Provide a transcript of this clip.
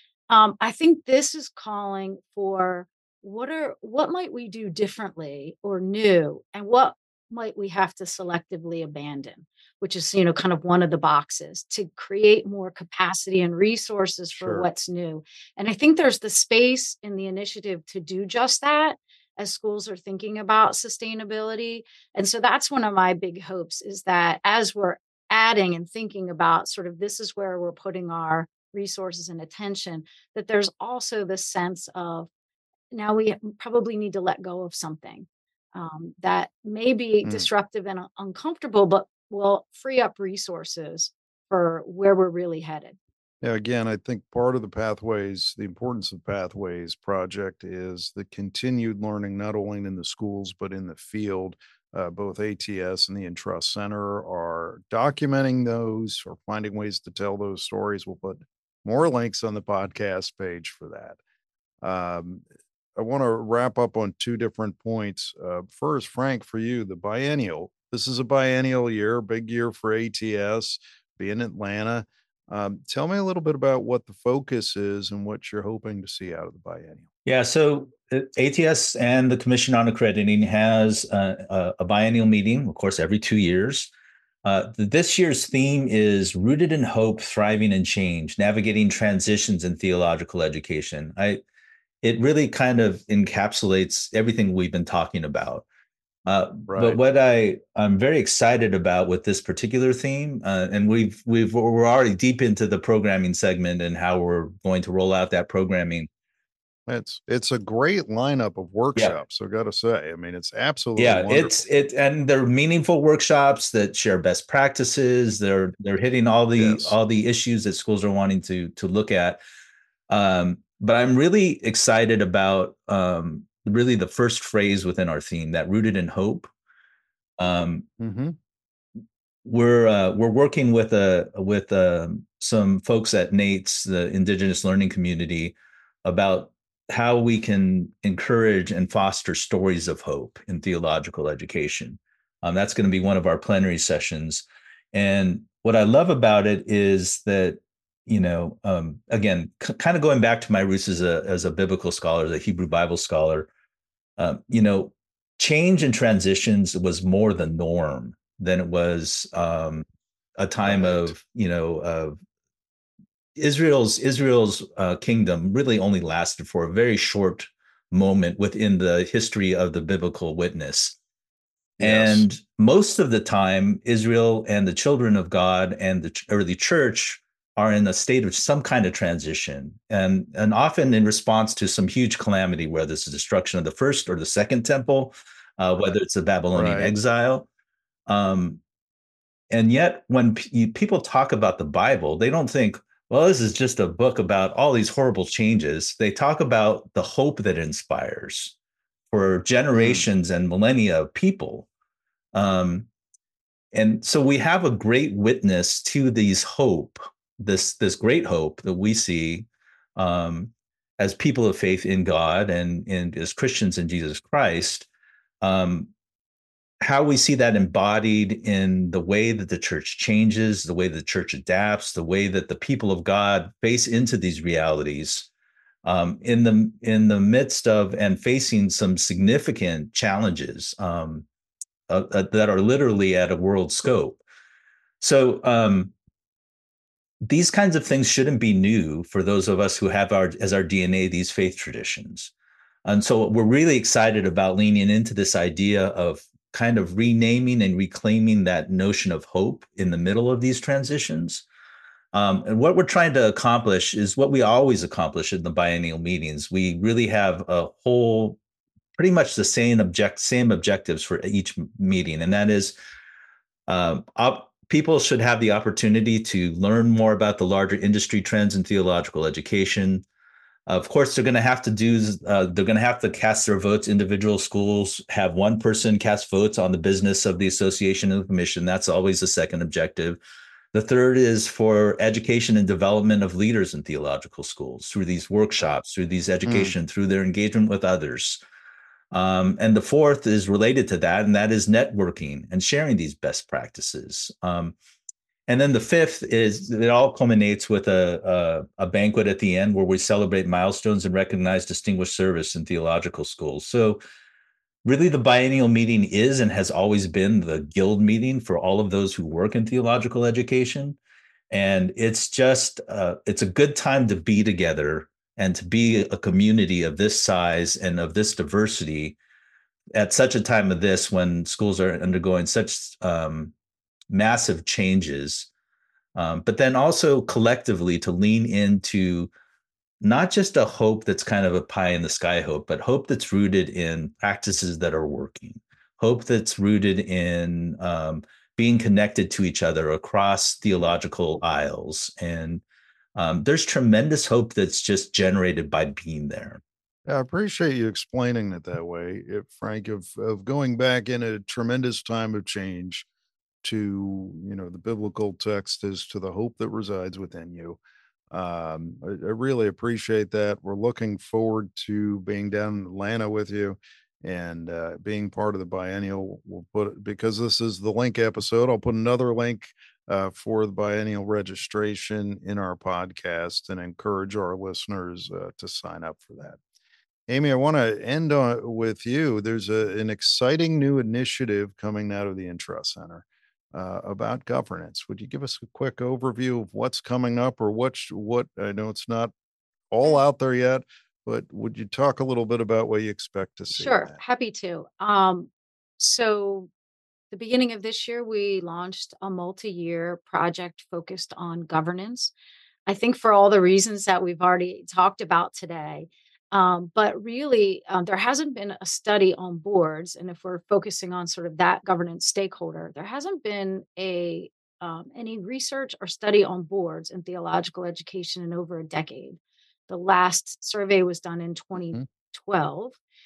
Um, I think this is calling for what are what might we do differently or new and what might we have to selectively abandon which is you know kind of one of the boxes to create more capacity and resources for sure. what's new. And i think there's the space in the initiative to do just that as schools are thinking about sustainability. And so that's one of my big hopes is that as we're adding and thinking about sort of this is where we're putting our resources and attention that there's also the sense of now we probably need to let go of something um, that may be mm. disruptive and uncomfortable, but will free up resources for where we're really headed. Yeah, again, I think part of the pathways, the importance of pathways project is the continued learning, not only in the schools, but in the field. Uh, both ATS and the In Trust Center are documenting those or finding ways to tell those stories. We'll put more links on the podcast page for that. Um, I want to wrap up on two different points. Uh, first, Frank, for you, the biennial. This is a biennial year, big year for ATS, be in Atlanta. Um, tell me a little bit about what the focus is and what you're hoping to see out of the biennial. Yeah, so uh, ATS and the Commission on Accrediting has a, a biennial meeting, of course, every two years. Uh, this year's theme is rooted in hope, thriving in change, navigating transitions in theological education. I it really kind of encapsulates everything we've been talking about. Uh, Right. But what I I'm very excited about with this particular theme, uh, and we've we've we're already deep into the programming segment and how we're going to roll out that programming. It's it's a great lineup of workshops. I got to say, I mean, it's absolutely yeah wonderful. it's it and they're meaningful workshops that share best practices they're they're hitting all the Yes. all the issues that schools are wanting to to look at um but i'm really excited about um really the first phrase within our theme that rooted in hope. Um hmm we're uh, we're working with a with um, some folks at NAIITS the Indigenous Learning Community about how we can encourage and foster stories of hope in theological education. Um, that's going to be one of our plenary sessions, and what I love about it is that you know um, again c- kind of going back to my roots as a as a biblical scholar, as a Hebrew Bible scholar, um, you know change and transitions was more the norm than it was um, a time Right. of you know of Israel's Israel's uh, kingdom really only lasted for a very short moment within the history of the biblical witness. Yes. And most of the time, Israel and the children of God and the early church are in a state of some kind of transition, and and often in response to some huge calamity, whether it's the destruction of the first or the second temple, uh, whether it's the Babylonian Right. exile. Um, and yet, when p- people talk about the Bible, they don't think, well, this is just a book about all these horrible changes. They talk about the hope that inspires for generations and millennia of people. Um, and so we have a great witness to these hope, this this great hope that we see um, as people of faith in God and, and as Christians in Jesus Christ. Um, how we see that embodied in the way that the church changes, the way the church adapts, the way that the people of God face into these realities um, in the in the midst of and facing some significant challenges um, uh, uh, that are literally at a world scope. So um, these kinds of things shouldn't be new for those of us who have our as our DNA these faith traditions. And so we're really excited about leaning into this idea of kind of renaming and reclaiming that notion of hope in the middle of these transitions. Um, and what we're trying to accomplish is what we always accomplish in the biennial meetings. We really have a whole, pretty much the same object, same objectives for each meeting, and that is, um, people should have the opportunity to learn more about the larger industry trends in theological education. Of course, they're going to have to do. Uh, they're going to have to cast their votes. Individual schools have one person cast votes on the business of the association and the commission. That's always the second objective. The third is for education and development of leaders in theological schools through these workshops, through these education, through their engagement with others. Um, and the fourth is related to that, and that is networking and sharing these best practices. Um, and then the fifth is it all culminates with a, a, a banquet at the end where we celebrate milestones and recognize distinguished service in theological schools. So, really, the biennial meeting is and has always been the guild meeting for all of those who work in theological education. And it's just uh, it's a good time to be together and to be a community of this size and of this diversity at such a time of this when schools are undergoing such um, massive changes, um, but then also collectively to lean into not just a hope that's kind of a pie in the sky hope, but hope that's rooted in practices that are working, hope that's rooted in um, being connected to each other across theological aisles. And um, there's tremendous hope that's just generated by being there. I appreciate you explaining it that way, eh, Frank, of, of going back in a tremendous time of change to, you know, the biblical text as to the hope that resides within you. Um, I, I really appreciate that. We're looking forward to being down in Atlanta with you and uh, being part of the biennial. We'll put because this is the link episode. I'll put another link uh, for the biennial registration in our podcast and encourage our listeners uh, to sign up for that. Amy, I want to end on with you. There's a, an exciting new initiative coming out of the In Trust Center uh, about governance. Would you give us a quick overview of what's coming up, or what what? I know it's not all out there yet, but would you talk a little bit about what you expect to see? Sure, happy to. Um, so the beginning of this year, we launched a multi-year project focused on governance. I think for all the reasons that we've already talked about today. Um, but really, um, there hasn't been a study on boards, and if we're focusing on sort of that governance stakeholder, there hasn't been a um, any research or study on boards in theological education in over a decade. The last survey was done in Mhm. 2012.